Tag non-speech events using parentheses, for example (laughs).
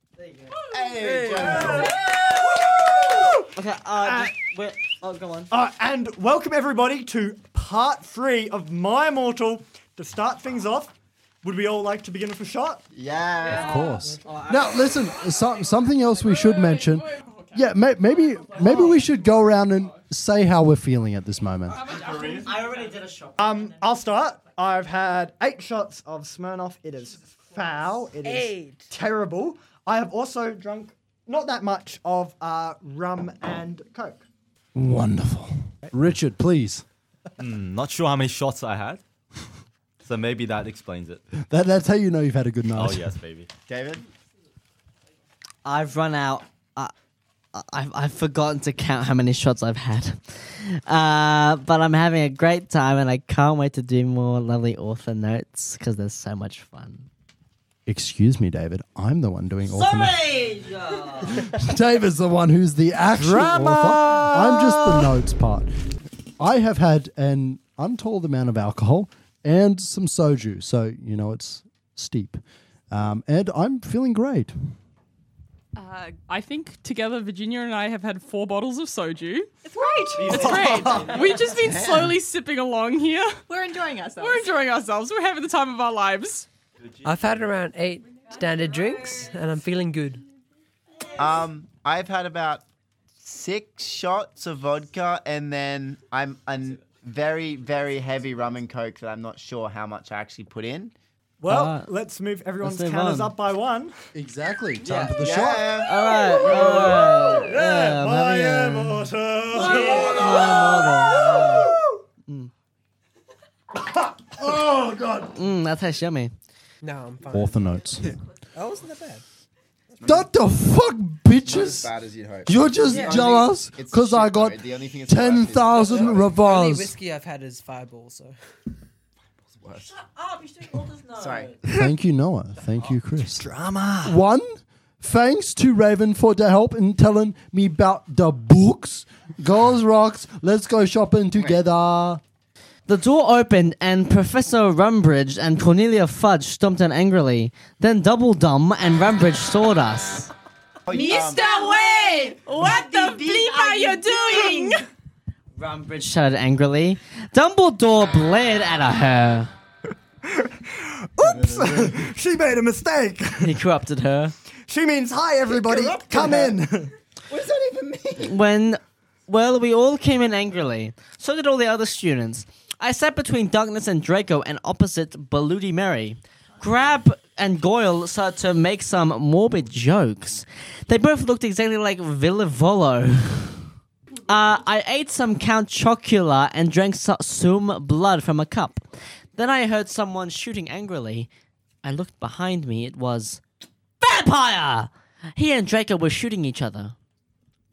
Hey, Okay, uh, just, wait, oh, go on. Uh, and welcome everybody to part three of My Immortal. To start things off, would we all like to begin with a shot? Yeah. Of course. Now, Uh, listen, some, something else we should mention. Yeah, may, maybe maybe we should go around and say how we're feeling at this moment. I already did a shot. Um, I'll start. I've had eight shots of Smirnoff. It is foul. It is Eight. terrible. I have also drunk not that much of uh, rum and coke. Wonderful. Richard, please. Not sure how many shots I had. (laughs) So maybe that explains (laughs) it. That, that's how you know you've had a good night. Oh yes, baby. David? I've run out. I, I- I've, I've forgotten to count how many shots I've had. Uh, but I'm having a great time and I can't wait to do more lovely author notes because they're so much fun. Excuse me, David. I'm the one doing all the. Sorry! David's the one who's the actual author. I'm just the notes part. I have had an untold amount of alcohol and some soju, so you know it's steep, um, and I'm feeling great. Uh, I think together Virginia and I have had four bottles of soju. It's great. It's great. We've just been slowly sipping along here. We're enjoying ourselves. We're enjoying ourselves. We're having the time of our lives. I've had around eight standard drinks and I'm feeling good. Um, I've had about six shots of vodka, and then I'm a very, very heavy rum and coke that I'm not sure how much I actually put in. Well, Uh, let's move everyone's let's move counters on. up by one. Exactly. Time for the shot. Yeah. All right, all right. Yeah, My maybe, uh, immortal. mm, that tastes yummy. No, I'm fine. Author notes. That wasn't that bad. What the fuck, bitches? bad as you'd hope. You're just Yeah. jealous It's because shit, I got though. The only thing it's worth ten is- thousand Only revolves. whiskey I've had is Fireball, so. Sorry. Thank you, Noah. Thank you, Chris. Drama. One, thanks to Raven for the help in telling me about the books. Girls Rocks, let's go shopping together. The door opened and Professor Rumbridge and Cornelia Fudge stomped in angrily. Then Double Dumb and Rumbridge sawed us. Oh, you- um, Mr. Wayne, what the bleep are you doing? Rumbridge shouted angrily. Dumbledore blared at her. she made a mistake. (laughs) He corrupted her. She means hi, everybody. Come in. (laughs) what does that even mean? When, well, we all came in angrily. So did all the other students. I sat between Darkness and Draco and opposite Baludi Mary. Grab and Goyle started to make some morbid jokes. They both looked exactly like Villavolo. (laughs) Uh, I ate some Count Chocula and drank so- some blood from a cup. Then I heard someone shooting angrily. I looked behind me. It was Vampire! He and Draco were shooting each other.